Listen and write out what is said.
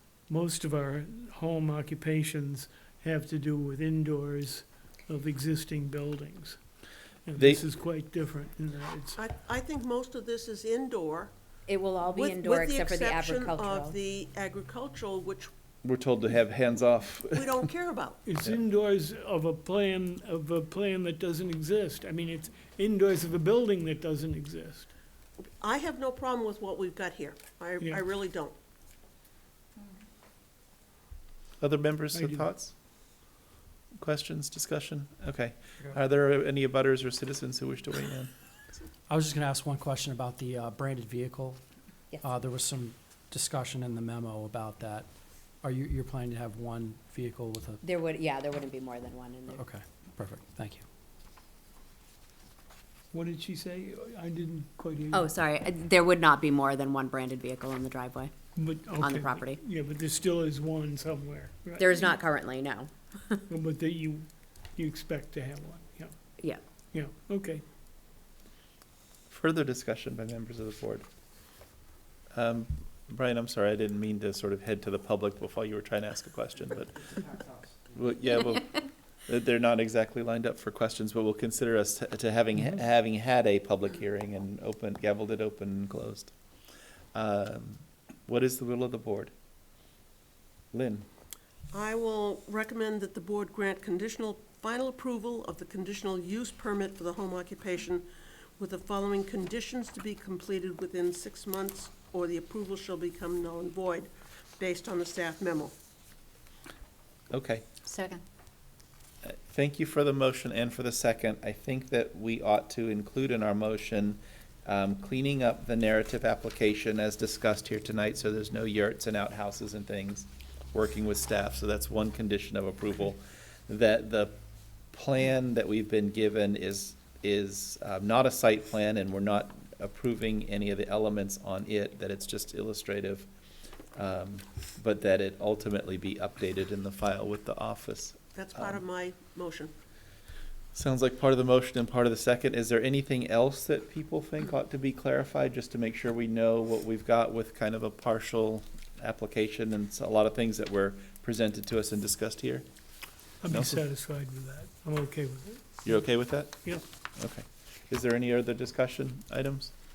Most of our home occupations have to do with indoors of existing buildings. And They- this is quite different in that it's, I, I think most of this is indoor. It will all be with- indoor with except for the exception agricultural. Of the agricultural, which We're told to have hands off. we don't care about. it's Yeah. indoors of a plan, of a plan that doesn't exist. I mean, it's indoors of a building that doesn't exist. I have no problem with what we've got here. I, Yeah. I really don't. Other members I have do. thoughts? Questions, discussion? Okay. Are there any abutters or citizens who wish to weigh in? I was just going to ask one question about the uh, branded vehicle. Yes. Uh, There was some discussion in the memo about that. Are you, you're planning to have one vehicle with a, There would, yeah, there wouldn't be more than one in there. okay, perfect, thank you. What did she say? I didn't quite hear. Oh, sorry, uh, there would not be more than one branded vehicle in the driveway. on the property. Yeah, but there still is one somewhere. right? There is not currently, no. But that you, you expect to have one, yeah. Yeah. Yeah, okay. Further discussion by members of the board? Um, Brian, I'm sorry, I didn't mean to sort of head to the public before you were trying to ask a question, but. Well, yeah, well, they're- they're not exactly lined up for questions, but we'll consider us to- to having, having had a public hearing and open, gavelled it open and closed. Um, What is the will of the board? Lynn? I will recommend that the board grant conditional, final approval of the conditional use permit for the home occupation with the following conditions to be completed within six months, or the approval shall become null and void, based on the staff memo. Okay. Second. Uh, Thank you for the motion and for the second. I think that we ought to include in our motion um, cleaning up the narrative application as discussed here tonight, so there's no yurts and outhouses and things, working with staff, so that's one condition of approval. That the plan that we've been given is, is um, not a site plan, and we're not approving any of the elements on it, that it's just illustrative, um, but that it ultimately be updated in the file with the office That's part of my motion. Sounds like part of the motion and part of the second. Is there anything else that people think ought to be clarified, just to make sure we know what we've got with kind of a partial application and s- a lot of things that were presented to us and discussed here? I'd be Nelson? satisfied with that. I'm okay with it. You're okay with that? Yeah. Okay. Is there any other discussion items?